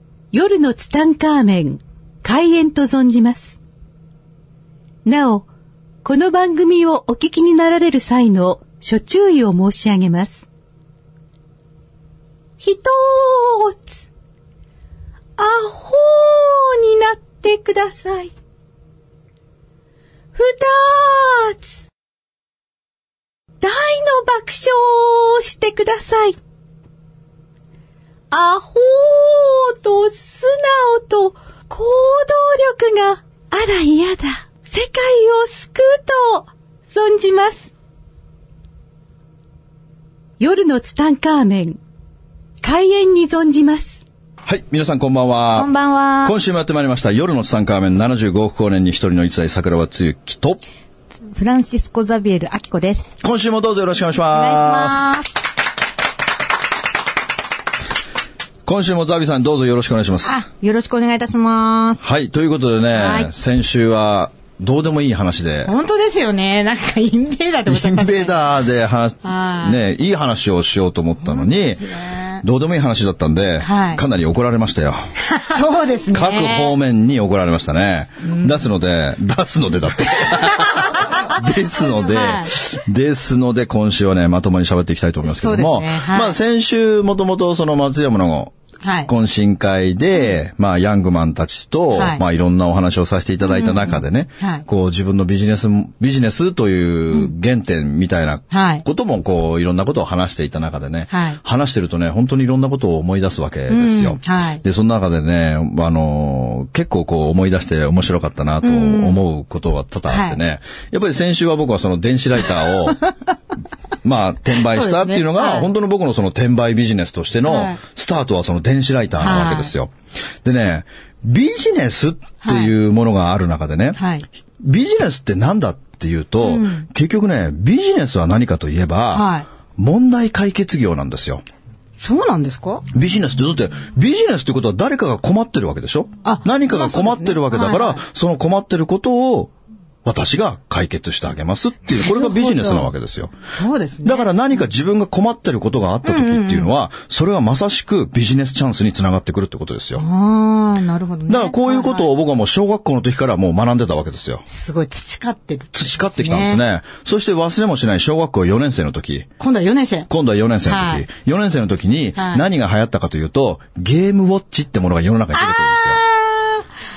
夜のツタンカーメン、開演と存じます。なお、この番組をお聞きになられる際の、諸注意を申し上げます。ひとーつ、アホーになってください。ふたーつ、大の爆笑をしてください。アホーと素直と行動力があら嫌だ。世界を救うと存じます。夜のツタンカーメン、開演に存じます。はい、皆さんこんばんは。こんばんは。今週もやってまいりました。夜のツタンカーメン75億光年に一人の一代桜はつゆきと、フランシスコ・ザビエル・アキコです。今週もどうぞよろしくお願いしおま願す。いします。今週もザビさんどうぞよろしくお願いします。あ、よろしくお願いいたします。はい、ということでね、はい先週はどうでもいい話で、本当ですよね。なんかインベーダーってイ思っちゃった。ンベーダーで話、はいね、いい話をしようと思ったのに、どうでもいい話だったんで、はいかなり怒られましたよ。そうですね。各方面に怒られましたね。出すので、出すので だって。ですので、はいですので今週はね、まともに喋っていきたいと思いますけども、そうですねはいまあ先週もともとその松山のはい。懇親会で、まあ、ヤングマンたちと、はいまあ、いろんなお話をさせていただいた中でね、うんはいこう、自分のビジネス、ビジネスという原点みたいなはいことも、こう、いろんなことを話していた中でね、はい話してるとね、本当にいろんなことを思い出すわけですよ。うんはいで、その中でね、あのー、結構こう、思い出して面白かったなと思うことは多々あってね、やっぱり先週は僕はその電子ライター を、まあ、転売したっていうのが、そうですねはい本当の僕のその転売ビジネスとしてはのいスタートはその電子ライターなわけですよ。でね、ビジネスっていうものがある中でね、はい。ビジネスって何だっていうと、うん結局ね、ビジネスは何かといえば、はい問題解決業なんですよ。そうなんですかビジネスって、だって、ビジネスってことは誰かが困ってるわけでしょあ何かが困ってるわけだから、まあそそうですねはのいはい困ってることを、私が解決してあげますっていう、これがビジネスなわけですよ。そうですね。だから何か自分が困ってることがあった時っていうのは、それはまさしくビジネスチャンスにつながってくるってことですよ。ああ、なるほどね。だからこういうことはを僕はもう小学校の時からもう学んでたわけですよい。すごい培ってる。培ってきたんです。ね。そして忘れもしない小学校4年生の時、今度は4年生。今度は4年生の時、はい4年生の時にはい何が流行ったかというと、ゲームウォッチってものが世の中に出てくるんですよ。ああ、